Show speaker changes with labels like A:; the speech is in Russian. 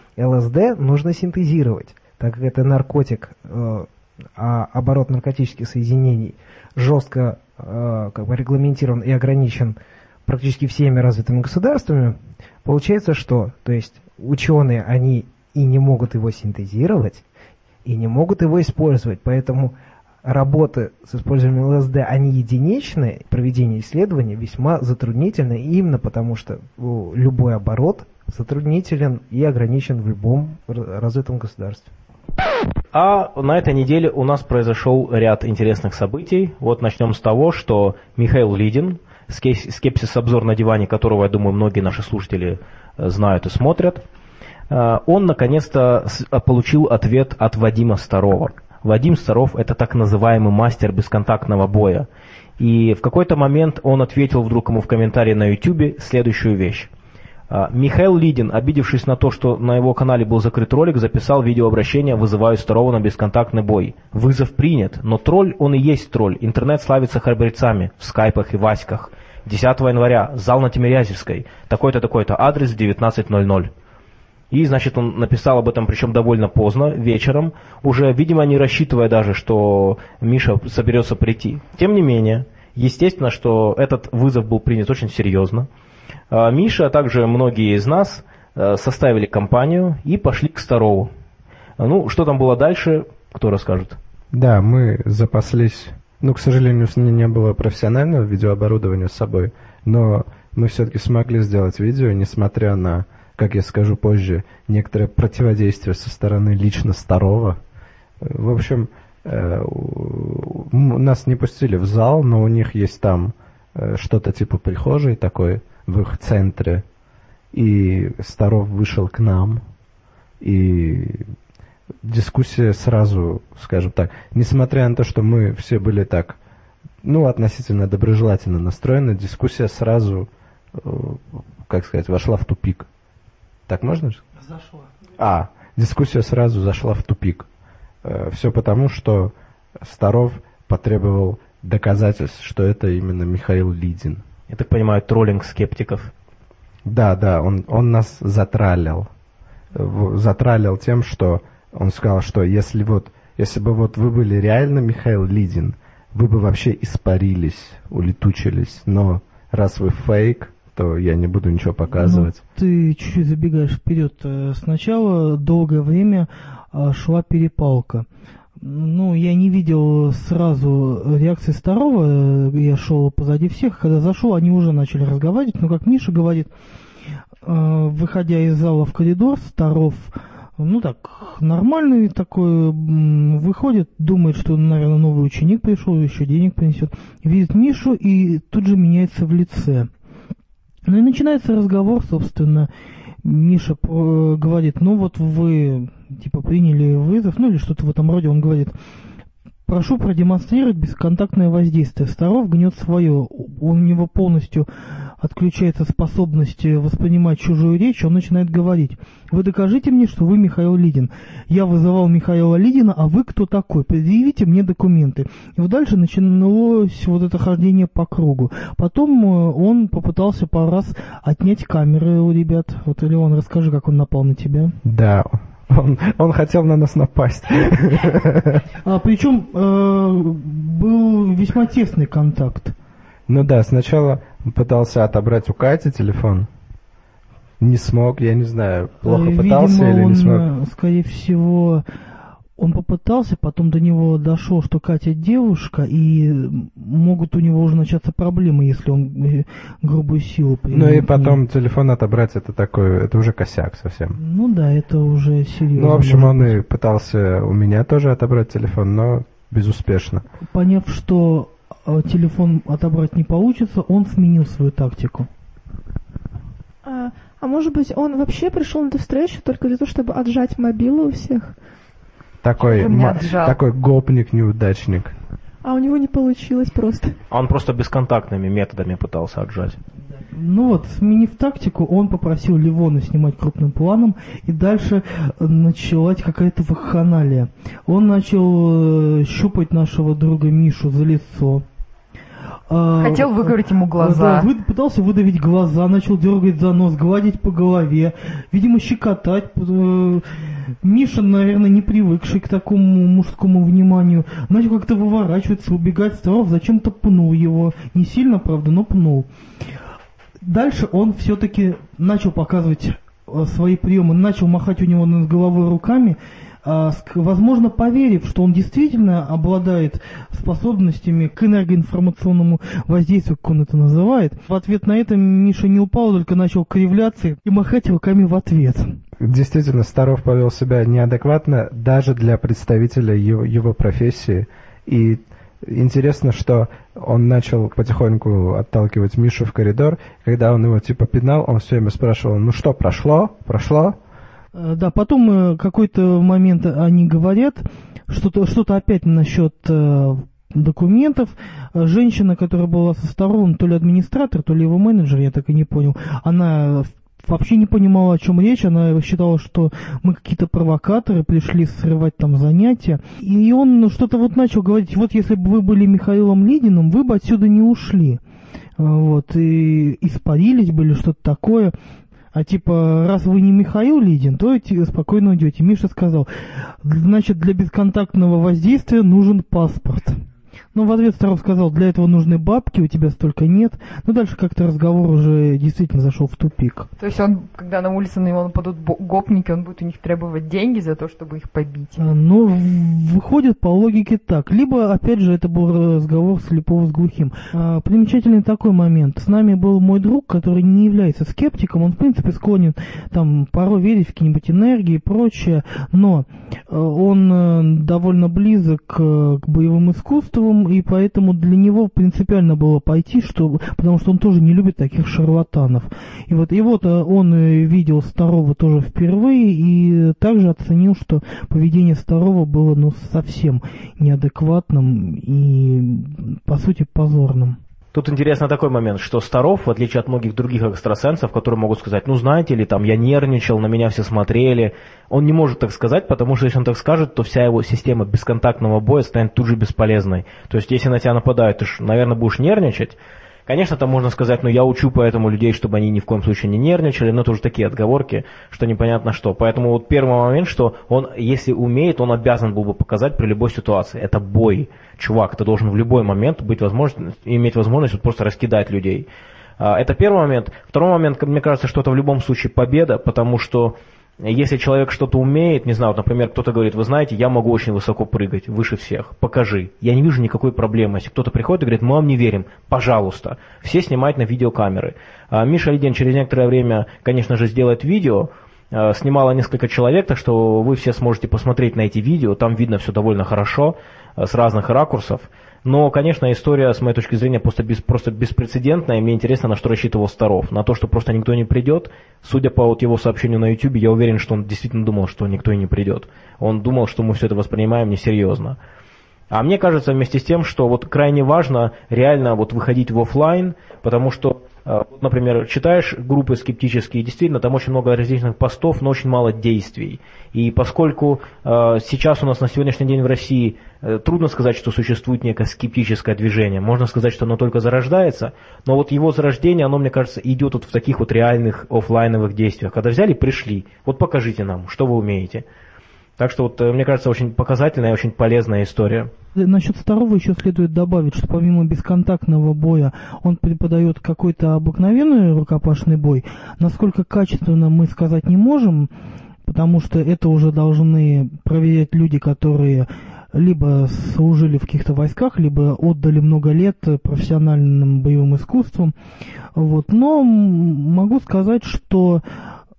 A: ЛСД нужно синтезировать, так как это наркотик, а, а оборот наркотических соединений жестко э, как бы регламентирован и ограничен практически всеми развитыми государствами, получается что? То есть ученые, они и не могут его синтезировать, и не могут его использовать, поэтому работы с использованием ЛСД, они единичные, проведение исследований весьма затруднительно, именно потому что любой оборот затруднителен и ограничен в любом развитом государстве.
B: А на этой неделе у нас произошел ряд интересных событий. Вот начнем с того, что Михаил Лидин, скепсис-обзор на диване которого, я думаю, многие наши слушатели э, знают и смотрят, э, он наконец-то э, получил ответ от Вадима Старова. Вадим Старов – это так называемый мастер бесконтактного боя. И в какой-то момент он ответил вдруг ему в комментарии на YouTube следующую вещь. А, Михаил Лидин, обидевшись на то, что на его канале был закрыт ролик, записал видеообращение «Вызываю Старова на бесконтактный бой». Вызов принят, но тролль он и есть тролль. Интернет славится храбрецами в скайпах и васьках. 10 января, зал на Тимирязевской, такой-то, такой-то адрес 19.00. И, значит, он написал об этом, причем довольно поздно, вечером, уже, видимо, не рассчитывая даже, что Миша соберется прийти. Тем не менее, естественно, что этот вызов был принят очень серьезно. А, Миша, а также многие из нас э, составили компанию и пошли к Старову. Ну, что там было дальше, кто расскажет?
C: Да, мы запаслись, ну, к сожалению, у меня не было профессионального видеооборудования с собой, но мы все-таки смогли сделать видео, несмотря на, как я скажу позже, некоторое противодействие со стороны лично Старова. В общем, э, нас не пустили в зал, но у них есть там э, что-то типа прихожей такой, в их центре, и Старов вышел к нам, и дискуссия сразу, скажем так, несмотря на то, что мы все были так, ну, относительно доброжелательно настроены, дискуссия сразу, э, как сказать, вошла в тупик. Так можно же?
D: Зашла.
C: А, дискуссия сразу зашла в тупик. Все потому, что Старов потребовал доказательств, что это именно Михаил Лидин.
B: Я так понимаю, троллинг скептиков.
C: Да, да, он, он нас затралил. Затралил тем, что он сказал, что если вот, если бы вот вы были реально Михаил Лидин, вы бы вообще испарились, улетучились. Но раз вы фейк, то я не буду ничего показывать.
D: Ну, ты чуть-чуть забегаешь вперед. Э, Сначала долгое время а, шла перепалка. Ну, я не видел сразу реакции Старого, э, я шел позади всех. Когда зашел, они уже начали разговаривать, но как Миша говорит, э, выходя из зала в коридор, Старов, ну так, нормальный такой, выходит, думает, что, наверное, новый ученик пришел, еще денег принесет, видит Мишу и тут же меняется в лице. Ну и начинается разговор, собственно. Миша про- говорит, ну вот вы, типа, приняли вызов, ну или что-то в этом роде. Он говорит, прошу продемонстрировать бесконтактное воздействие. Старов гнет свое. У него полностью отключается способность воспринимать чужую речь, он начинает говорить. Вы докажите мне, что вы Михаил Лидин. Я вызывал Михаила Лидина, а вы кто такой? Предъявите мне документы. И вот дальше началось вот это хождение по кругу. Потом э, он попытался пару раз отнять камеры у ребят. Вот, Леон, расскажи, как он напал на тебя.
C: Да, он, он хотел на нас напасть.
D: А, причем э, был весьма тесный контакт.
C: Ну да, сначала пытался отобрать у Кати телефон. Не смог, я не знаю, плохо
D: Э,
C: пытался
D: Видимо,
C: или
D: он,
C: не смог.
D: э, скорее всего, он попытался, потом до него дошло, что Катя девушка, и могут у него уже начаться проблемы, если он э, грубую силу
C: Ну
D: применит
C: и
D: к ней.
C: потом телефон отобрать, это такой, это уже косяк совсем.
D: Ну да, это уже серьезно.
C: Ну, в общем, он
D: быть.
C: и пытался у меня тоже отобрать телефон, но безуспешно.
D: Поняв, что телефон отобрать не получится, он сменил свою тактику.
E: А, а может быть, он вообще пришел на эту встречу только для того, чтобы отжать мобилы у всех?
C: Такой, такой гопник-неудачник.
E: А у него не получилось просто.
B: А Он просто бесконтактными методами пытался отжать.
D: Ну вот, сменив тактику, он попросил Ливона снимать крупным планом, и дальше э, началась какая-то вакханалия. Он начал э, щупать нашего друга Мишу за лицо. А,
F: Хотел выковырять ему глаза.
D: Да, вы- пытался выдавить глаза, начал дергать за нос, гладить по голове, видимо, щекотать. Э, Миша, наверное, не привыкший к такому мужскому вниманию, начал как-то выворачиваться, убегать. Старов зачем-то пнул его. Не сильно, правда, но пнул. Дальше он все-таки начал показывать э, свои приемы, начал махать у него над головой руками, возможно, поверив, что он действительно обладает способностями к энергоинформационному воздействию, как он это называет. В ответ на это Миша не упал, только начал кривляться и махать руками в ответ.
C: Действительно, Старов повел себя неадекватно даже для представителя его, его профессии. И интересно, что он начал потихоньку отталкивать Мишу в коридор. Когда он его типа пинал, он все время спрашивал, ну что, прошло? Прошло?
D: Э, Да, потом э, какой-то момент они говорят, что-то что опять насчет э, документов. Женщина, которая была со сторон, то ли администратор, то ли его менеджер, я так и не понял, она вообще не понимала, о чем речь, она считала, что мы какие-то провокаторы, пришли срывать там занятия. И он что-то вот начал говорить, вот если бы вы были Михаилом Лединым, вы бы отсюда не ушли. Вот, и испарились были, что-то такое. А типа, раз вы не Михаил Лидин, то спокойно уйдете. Миша сказал, значит, для бесконтактного воздействия нужен паспорт. Ну, в ответ Старов сказал, для этого нужны бабки, у тебя столько нет. Ну, дальше как-то разговор уже действительно зашел в тупик.
F: То есть он, когда на улице на него нападут гопники, он будет у них требовать деньги за то, чтобы их побить.
D: А, в- выходит по логике так. Либо, опять же, это был разговор слепого с глухим. А, Примечательный такой момент. С нами был мой друг, который не является скептиком. Он, в принципе, склонен там порой верить в какие-нибудь энергии и прочее. Но э, он э, довольно близок э, к боевым искусствам и поэтому для него принципиально было пойти, что, потому что он тоже не любит таких шарлатанов. И вот, и вот э, он э, видел Старого тоже впервые и также оценил, что поведение Старого было ну, совсем неадекватным и, по сути, позорным.
B: Тут интересно такой момент, что Старов, в отличие от многих других экстрасенсов, которые могут сказать, ну знаете ли, там я нервничал, на меня все смотрели, он не может так сказать, потому что если он так скажет, то вся его система бесконтактного боя станет тут же бесполезной. То есть если на тебя нападают, ты, ж, наверное, будешь нервничать, Конечно, там можно сказать, ну я учу поэтому людей, чтобы они ни в коем случае не нервничали, но это уже такие отговорки, что непонятно что. Поэтому вот первый момент, что он, если умеет, он обязан был бы показать при любой ситуации. Это бой. Чувак, ты должен в любой момент быть возможность, иметь возможность вот просто раскидать людей. А, это первый момент. Второй момент, мне кажется, что это в любом случае победа, потому что если человек что-то умеет, не знаю, вот, например, кто-то говорит, вы знаете, я могу очень высоко прыгать, выше всех, покажи. Я не вижу никакой проблемы. Если кто-то приходит и говорит, мы вам не верим, пожалуйста. Все снимают на видеокамеры. А Миша Лидин через некоторое время, конечно же, сделает видео, а, снимала несколько человек, так что вы все сможете посмотреть на эти видео, там видно все довольно хорошо, а, с разных ракурсов. Но, конечно, история, с моей точки зрения, просто, без, просто беспрецедентная, и мне интересно, на что рассчитывал Старов. На то, что просто никто не придет. Судя по вот его сообщению на YouTube, я уверен, что он действительно думал, что никто и не придет. Он думал, что мы все это воспринимаем несерьезно. А мне кажется вместе с тем, что вот крайне важно реально вот выходить в офлайн, потому что например, читаешь группы скептические, действительно, там очень много различных постов, но очень мало действий. И поскольку э, сейчас у нас на сегодняшний день в России э, трудно сказать, что существует некое скептическое движение, можно сказать, что оно только зарождается, но вот его зарождение, оно, мне кажется, идет вот в таких вот реальных офлайновых действиях. Когда взяли, пришли, вот покажите нам, что вы умеете. Так что вот, мне кажется, очень показательная и очень полезная история.
D: Насчет второго еще следует добавить, что помимо бесконтактного боя он преподает какой-то обыкновенный рукопашный бой. Насколько качественно мы сказать не можем, потому что это уже должны проверять люди, которые либо служили в каких-то войсках, либо отдали много лет профессиональным боевым искусствам. Вот. Но могу сказать, что